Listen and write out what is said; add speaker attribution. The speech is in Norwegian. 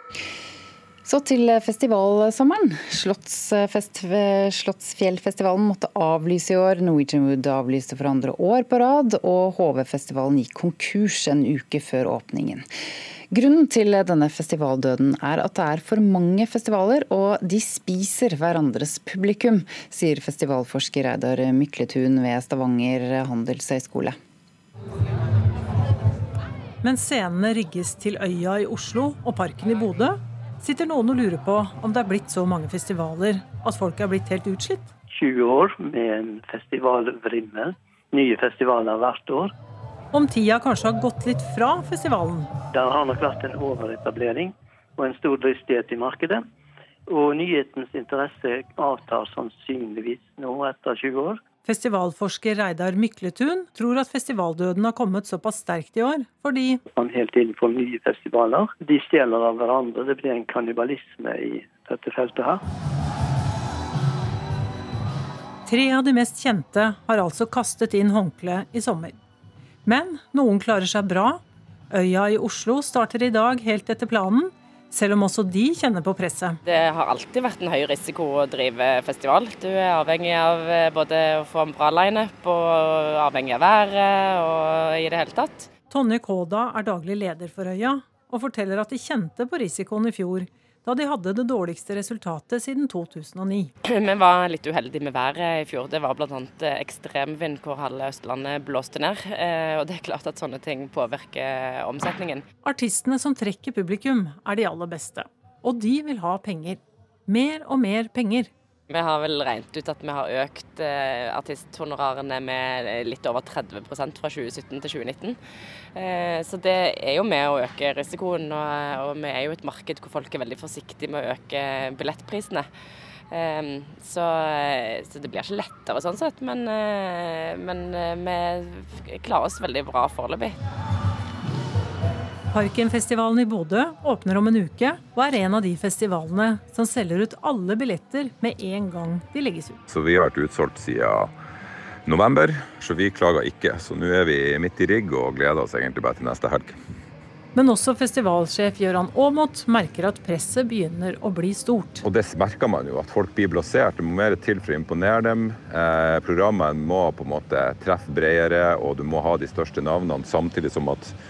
Speaker 1: Så til festivalsommeren. Slottsfest, Slottsfjellfestivalen måtte avlyse i år. Norwegian Wood avlyste for andre år på rad, og HV-festivalen gikk konkurs en uke før åpningen. Grunnen til denne festivaldøden er at det er for mange festivaler, og de spiser hverandres publikum, sier festivalforsker Reidar Mykletun ved Stavanger handelshøyskole.
Speaker 2: Mens scenene rigges til Øya i Oslo og Parken i Bodø, sitter noen og lurer på om det er blitt så mange festivaler at folk er blitt helt utslitt.
Speaker 3: 20 år med en festivalvrimmel. Nye festivaler hvert år
Speaker 2: om tida kanskje har gått litt fra festivalen.
Speaker 3: Det har nok vært en overetablering og en stor dristighet i markedet. Og nyhetens interesse avtar sannsynligvis nå etter 20 år.
Speaker 2: Festivalforsker Reidar Mykletun tror at festivaldøden har kommet såpass sterkt i år, fordi
Speaker 3: Man helt tiden på nye festivaler. De stjeler av hverandre. Det blir en kannibalisme i dette feltet her.
Speaker 2: Tre av de mest kjente har altså kastet inn håndkleet i sommer. Men noen klarer seg bra. Øya i Oslo starter i dag helt etter planen, selv om også de kjenner på presset.
Speaker 4: Det har alltid vært en høy risiko å drive festival. Du er avhengig av eh, både å få en bra lineup og avhengig av været og i det hele tatt.
Speaker 2: Tonje Kåda er daglig leder for Øya, og forteller at de kjente på risikoen i fjor da de hadde det dårligste resultatet siden 2009.
Speaker 4: Vi var litt uheldige med været i fjor. Det var bl.a. ekstremvind hvor halve Østlandet blåste ned. Eh, og det er klart at sånne ting påvirker omsetningen.
Speaker 2: Artistene som trekker publikum er de aller beste. Og de vil ha penger. Mer og mer penger.
Speaker 4: Vi har vel regnet ut at vi har økt eh, artisthonorarene med litt over 30% fra 2017 til 2019. Eh, så det er jo med å øke risikoen, og, og vi er jo et marked hvor folk er veldig forsiktige med å øke billettprisene. Eh, så, så, det blir ikke lettere sånn sett, men, eh, men eh, vi klarer oss veldig bra foreløpig.
Speaker 2: Parkenfestivalen i Bodø åpner om en uke og er en av de festivalene som selger ut alle billetter med en gang de legges ut.
Speaker 5: Så vi har vært utsolgt siden november, så vi klager ikke. Så nå er vi midt i rigg og gleder oss egentlig bare til neste helg.
Speaker 2: Men også festivalsjef Gøran Aamodt merker at presset begynner å bli stort.
Speaker 5: Og det merker man jo, at folk blir blasert. Det må mer til for å imponere dem. Eh, programmene må på en måte treffe bredere, og du må ha de største navnene, samtidig som at